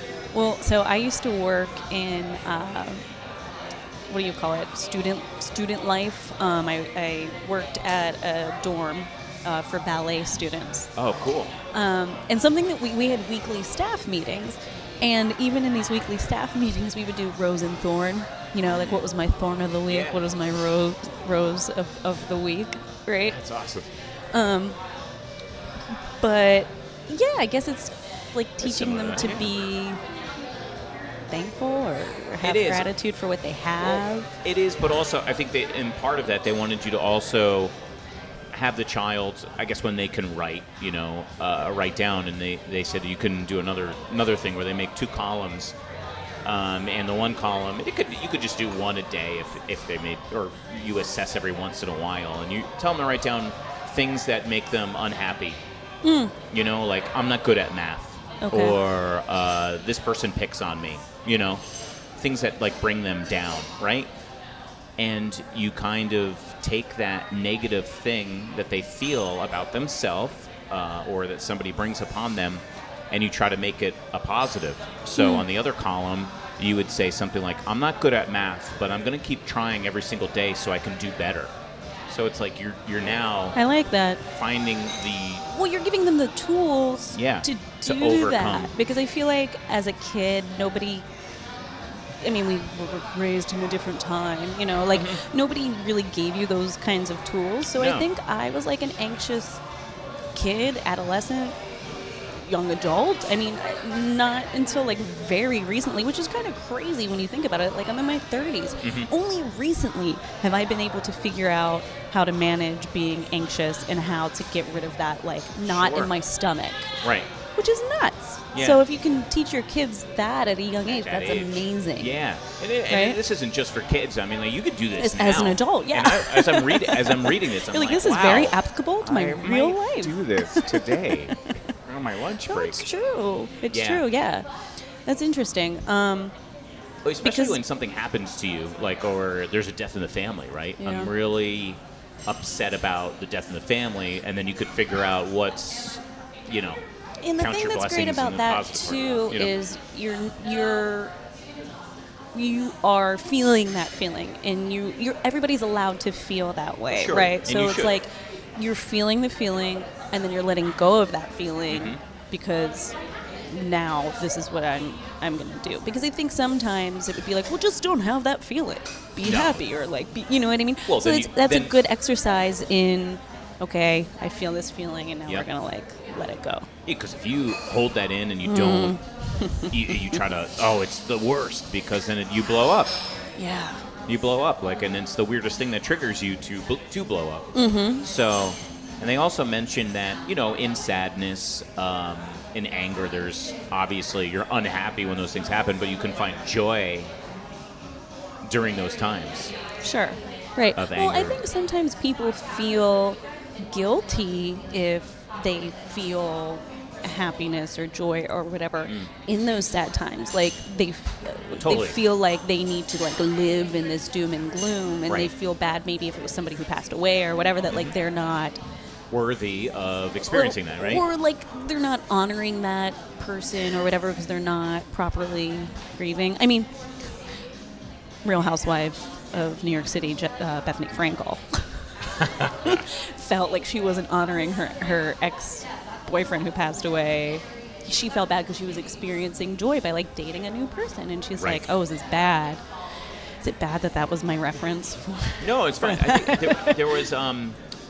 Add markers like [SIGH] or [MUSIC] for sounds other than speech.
Well, so I used to work in uh, what do you call it? Student student life. Um, I, I worked at a dorm uh, for ballet students. Oh, cool. um, and something that we, we had weekly staff meetings and even in these weekly staff [LAUGHS] meetings we would do rose and thorn you know like what was my thorn of the week Yeah. what was my rose rose of, of the week right Um, That's awesome. but yeah i guess it's like teaching similar, them to yeah. be thankful or have is. gratitude for what they have It is, but also I think that in part of that they wanted you to also have the child, I guess, when they can write, you know, uh, write down, and they they said you can do another another thing where they make two columns. Um, and the one column, it could you could just do one a day if, if they made or you assess every once in a while, and you tell them to write down things that make them unhappy. You know, like I'm not good at math, Okay. or uh, this person picks on me. You know, things that like bring them down, right? and you kind of take that negative thing that they feel about themselves uh, or that somebody brings upon them and you try to make it a positive so Hmm. on the other column you would say something like i'm not good at math but i'm going to keep trying every single day so i can do better so it's like you're you're now i like that finding the Well, you're giving them the tools Yeah, to to do overcome. that because I feel like as a kid, nobody I mean, we were raised in a different time, you know, like nobody really gave you those kinds of tools. So Mm-hmm. No. I think I was like an anxious kid, adolescent, young adult. I mean, not until like very recently, which is kind of crazy when you think about it. Like, I'm in my 30s. Mm-hmm. Only recently have I been able to figure out how to manage being anxious and how to get rid of that, like, not Sure. in my stomach, Right. which is nuts. Yeah. So, if you can teach your kids that at a young age, that that's age. amazing. Yeah, and, it, and Right? this isn't just for kids. I mean, like you could do this As- as an now. adult, yeah. And I, as I'm reading, as I'm reading [LAUGHS] this, I'm You're like, like, this is wow, very applicable to my I real might life. Do this [LAUGHS] today on my lunch No, break. it's true. It's Yeah. true. Yeah, that's interesting. Um, Especially Because- when something happens to you, like, or there's a death in the family, right? Yeah. I'm really upset about the death in the family, and then you could figure out what's, you know, and the count thing your that's great blessings about and the that positive or too not, you know? is you're you're you are feeling that feeling, and you you're everybody's allowed to feel that way, Sure, right? and So you it's should. like you're feeling the feeling, and then you're letting go of that feeling Mm-hmm. because now this is what I'm I'm gonna do. Because I think sometimes it would be like, well, just don't have that feeling, be No. happy, or like, be, you know what I mean? Well, so then it's, you- that's a then- good exercise in. Okay, I feel this feeling, and now Yep. we're gonna like let it go. Because if you hold that in and you don't, Mm. you, you try to, oh, it's the worst, because then it, you blow up. Yeah. you blow up like and it's the weirdest thing that triggers you to bl- to blow up mm-hmm. so and they also mentioned that you know in sadness um, in anger there's obviously you're unhappy when those things happen but you can find joy during those times Sure. Right. Of well, I anger. think sometimes people feel guilty if they feel happiness or joy or whatever in those sad times. Like they, f- Mm. Totally. they feel like they need to like live in this doom and gloom, and they Right. feel bad maybe if it was somebody who passed away or whatever that like they're not worthy of experiencing or, that right Or like they're not honoring that person or whatever because they're not properly grieving. I mean, Real Housewife of New York City, Je- uh, Bethany Frankel, [LAUGHS] felt like she wasn't honoring her her ex boyfriend who passed away. She felt bad because she was experiencing joy by like dating a new person, and she's Right. like, "Oh, is this bad? Is it bad that that was my reference for?" no it's fine I [LAUGHS] think there, there was um